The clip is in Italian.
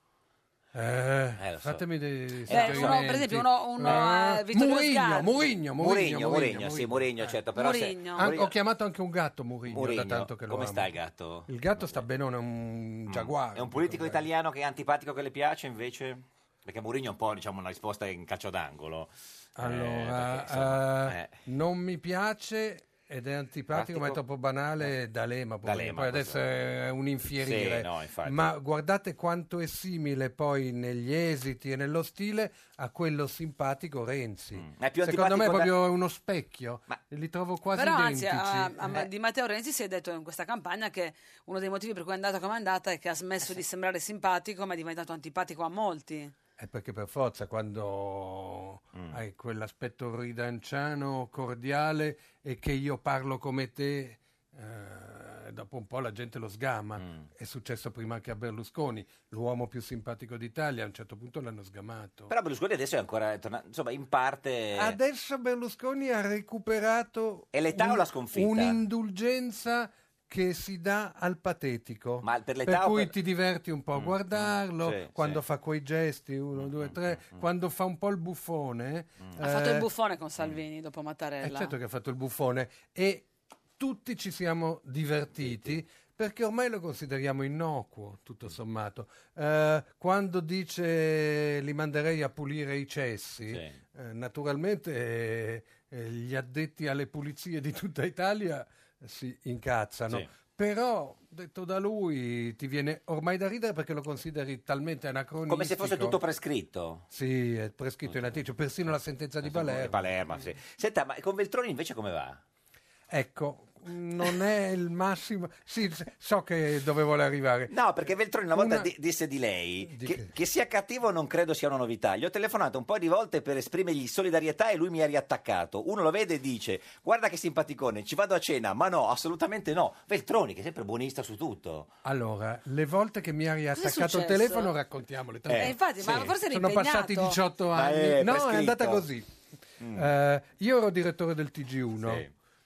Eh, Eh, lo so. Fatemi dei Eh, uno, per esempio, uno, uno Eh, eh, Vittorio Mourinho, Sgarbi. Mourinho, Mourinho, Mourinho, Mourinho, sì, Mourinho. Mourinho, certo. Però se- Mourinho. An- ho chiamato anche un gatto Mourinho, Mourinho, da tanto che lo come amo. sta il gatto? Mm. Il gatto sta benone, è un giaguaro. È un politico italiano che è antipatico che le piace invece? Perché Mourinho è un po' diciamo, una risposta in calcio d'angolo. Eh, Allora, perché, insomma, eh, eh. non mi piace ed è antipatico, Pratico? ma è troppo banale. D'Alema, poi, D'Alema, poi adesso questo- è un infierire. Sì, no, infatti. ma guardate quanto è simile poi negli esiti e nello stile a quello simpatico Renzi. Mm. Ma è più Secondo me è antipatico da- proprio uno specchio, li trovo quasi Però anzi, identici. a- a- Eh. di Matteo Renzi si è detto in questa campagna che uno dei motivi per cui è andata come è andata è che ha smesso di sembrare simpatico ma è diventato antipatico a molti. È perché per forza quando Mm. hai quell'aspetto ridanciano, cordiale e che io parlo come te, eh, dopo un po' la gente lo sgama. Mm. È successo prima anche a Berlusconi, l'uomo più simpatico d'Italia, a un certo punto l'hanno sgamato. Però Berlusconi adesso è ancora tornato, insomma, in parte... Adesso Berlusconi ha recuperato È l'età o la sconfitta? un'indulgenza che si dà al patetico. Ma per l'età per o cui per- Mm, ti diverti un po' a guardarlo sì, Mm, quando fa quei gesti, uno, due, tre, quando fa un po' il buffone. Ha fatto il eh, buffone con Salvini dopo è Mattarella. certo che ha fatto il buffone e tutti ci siamo divertiti perché ormai lo consideriamo innocuo, tutto sommato. Eh, quando dice li manderei a pulire i cessi, eh, naturalmente eh, eh, gli addetti alle pulizie di tutta Italia si incazzano. Sì. Però, detto da lui, ti viene ormai da ridere perché lo consideri talmente anacronistico. Come se fosse tutto prescritto. Sì, è prescritto in anticipo, persino la sentenza di Palermo. Palermo, sì. Senta, ma con Veltroni invece come va? Ecco, non è il massimo. Sì, s- so che dove vuole arrivare. No, perché Veltroni una volta Una- di- disse di lei che, che sia cattivo non credo sia una novità. Gli ho telefonato un po' di volte per esprimergli solidarietà e lui mi ha riattaccato. Uno lo vede e dice guarda che simpaticone, ci vado a cena, ma no, assolutamente no. Veltroni che è sempre buonista su tutto. Allora, le volte che mi ha riattaccato il successo? telefono, raccontiamole. tante- Eh, Eh, infatti, ma sì. forse era Sono impegnato. passati 18 Ma anni. è Mm. no, è prescritto. andata così. Eh, io ero direttore del TG1,